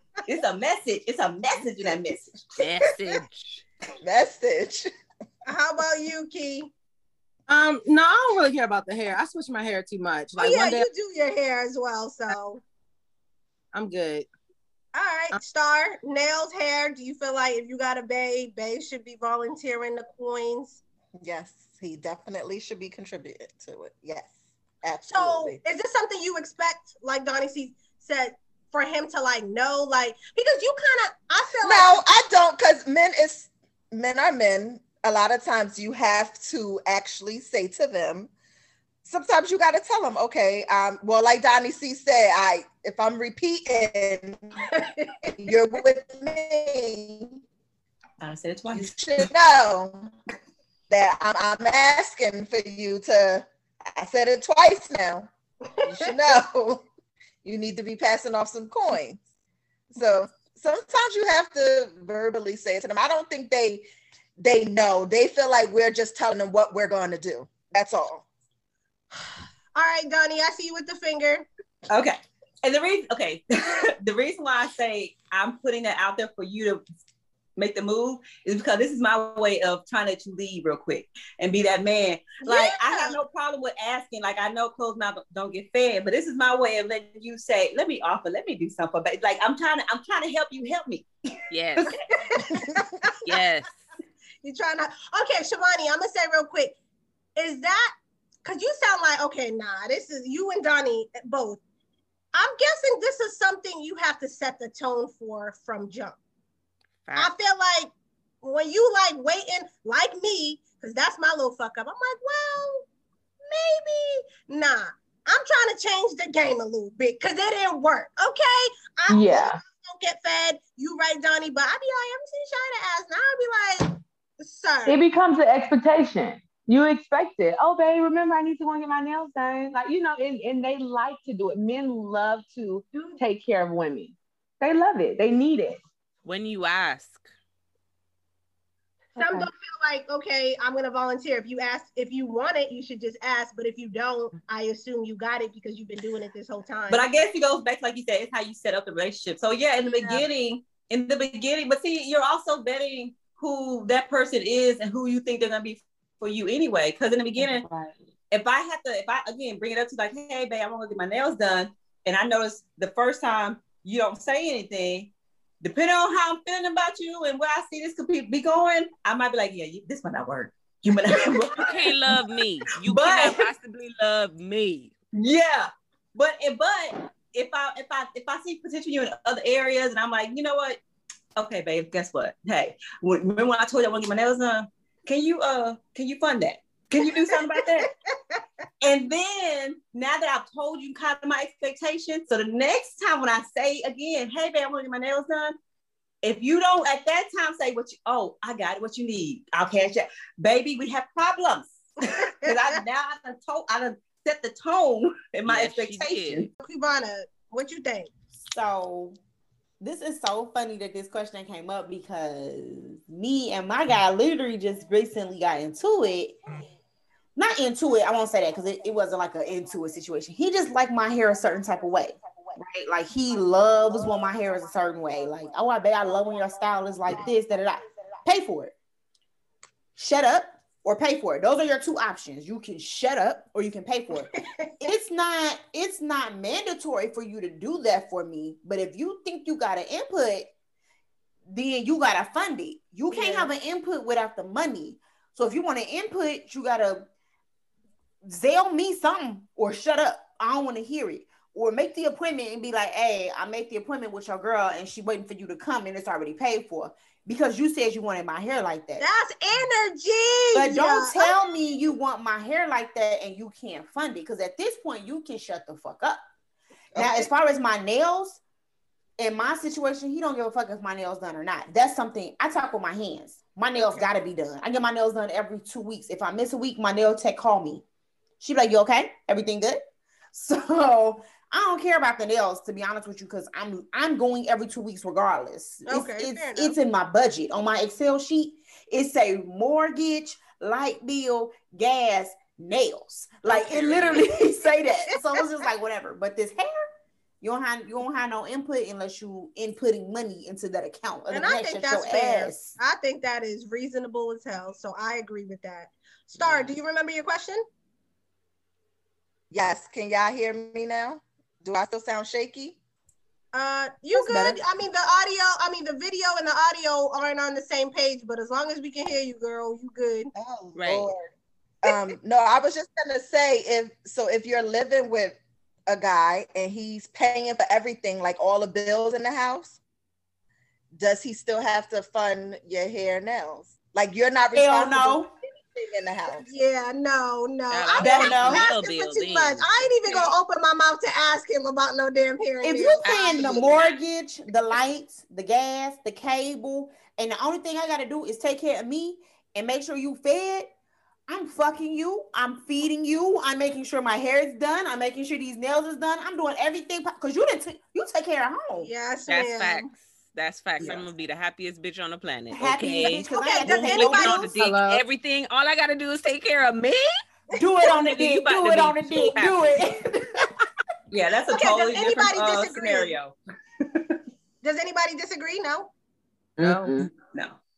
it's a message. It's a message in that message. Message. Message. How about you, Kee? Um, no, I don't really care about the hair. I switch my hair too much. Oh Like yeah, one day you do your hair as well. So, I'm good. all right, Star nails, hair. Do you feel like if you got a bae, bae should be volunteering the coins? Yes, he definitely should be contributing to it. Yes, absolutely. So, absolutely. is this something you expect, like Donnie C said, for him to like know, like because you kind of, I feel no, like I don't, because men is men are men. A lot of times you have to actually say to them. Sometimes you got to tell them, okay. Um, well, like Donnie C said, I if I'm repeating, you're with me. I said it twice. You should know that I'm, I'm asking for you to. I said it twice now. You should know. you need to be passing off some coins. So sometimes you have to verbally say it to them. I don't think they they know. They feel like we're just telling them what we're going to do. That's all. all right, Donnie, I see you with the finger. Okay. And the reason, okay, the reason why I say I'm putting that out there for you to make the move is because this is my way of trying to let you leave real quick and be that man. Like I have no problem with asking. Like I know closed mouth don't get fed, but this is my way of letting you say, "Let me offer, let me do something." But like I'm trying to, I'm trying to help you help me. Yes. yes. You trying to okay, Shivani, I'm gonna say real quick. Is that because you sound like okay, nah, this is you and Donnie both. I'm guessing this is something you have to set the tone for from jump. I feel like when you like waiting, like me, because that's my little fuck up. I'm like, well, maybe nah. I'm trying to change the game a little bit because it didn't work. Okay, I Yeah. don't get fed. You right, Donnie, but I'd be like, I'm seeing Shina ass, and I'd be like, sir. It becomes an expectation. You expect it. Oh, babe, remember I need to go and get my nails done. Like, you know, and, and they like to do it. Men love to mm. take care of women. They love it. They need it. When you ask. Some Okay. don't feel like, okay, I'm gonna volunteer. If you ask, if you want it, you should just ask. But if you don't, I assume you got it because you've been doing it this whole time. But I guess it goes back to like you said, it's how you set up the relationship. So yeah, in the Yeah. beginning, in the beginning, but see, you're also vetting who that person is and who you think they're gonna be for you anyway. Because in the beginning, Right. if I have to, if I again bring it up to like, hey, babe, I want to get my nails done, and I notice the first time you don't say anything, depending on how I'm feeling about you and where I see this could be, be going, I might be like, yeah, you, this might not work. You might not You can't love me. You But- cannot possibly love me. yeah, but if but if I if I if I see potential you in other areas, and I'm like, you know what? Okay, babe, guess what? Hey, when- remember when I told you I want to get my nails done? Can you uh can you fund that? Can you do something about that? and then now that I've told you kind of my expectations, so the next time when I say again, hey babe, I want to get my nails done. If you don't at that time say what you oh, I got it, what you need, I'll cash it. Baby, we have problems. Because I now I done told I done set the tone in my Yes, she expectations. Ivana, what you think? So this is so funny that this question came up because me and my guy literally just recently got into it. not into it. I won't say that because it, it wasn't like an into it situation. He just liked my hair a certain type of way. Right? Like he loves when my hair is a certain way. Like, oh, I bet I love when your style is like this, that, I Pay for it. Shut up or pay for it. Those are your two options. You can shut up or you can pay for it. it's not it's not mandatory for you to do that for me, but if you think you got an input, then you got to fund it. You can't yeah. have an input without the money. So if you want an input, you got to Zelle me something or shut up. I don't want to hear it. Or make the appointment and be like, hey, I make the appointment with your girl and she waiting for you to come and it's already paid for because you said you wanted my hair like that. That's energy. But don't tell me you want my hair like that and you can't fund it. Because at this point, you can shut the fuck up. Okay. Now, as far as my nails, in my situation, he don't give a fuck if my nails done or not. That's something I talk with my hands. My nails okay. gotta be done. I get my nails done every two weeks. If I miss a week, my nail tech call me. She be like, "You okay? Everything good?" So I don't care about the nails to be honest with you because I'm I'm going every two weeks regardless. Okay, it's it's, it's, in my budget on my Excel sheet. It's a mortgage, light bill, gas, nails. Like it literally say that. So it's just like whatever. But this hair, you don't have you don't have no input unless you inputting money into that account. And I think that's fair. Ass. I think that is reasonable as hell. So I agree with that. Star, do you remember your question? Yes. Can y'all hear me now? Do I still sound shaky? Uh, you That's good. Better. I mean, the audio, I mean, the video and the audio aren't on the same page, but as long as we can hear you, girl, you good. Oh, right. Lord. um, no, I was just gonna say if so, if you're living with a guy and he's paying for everything, like all the bills in the house, does he still have to fund your hair nails? Like you're not responsible. Hell no in the house. Yeah, no, no. I don't know. too much. I ain't even gonna open my mouth to ask him about no damn hearing. If you're paying the mortgage, the lights, the gas, the cable, and the only thing I gotta do is take care of me and make sure you fed. I'm fucking you. I'm feeding you. I'm making sure my hair is done. I'm making sure these nails is done. I'm doing everything because you didn't. T- you take care of home. Yes, that's ma'am. facts. That's facts. Yeah. I'm gonna be the happiest bitch on the planet. Happy okay. Bitch, okay. Does anybody everything? All I gotta do is take care of me. Do it on the dick. Do it on the dick. Do it. yeah, that's a okay, totally different uh, scenario. does anybody disagree? No. No. Mm-hmm. No.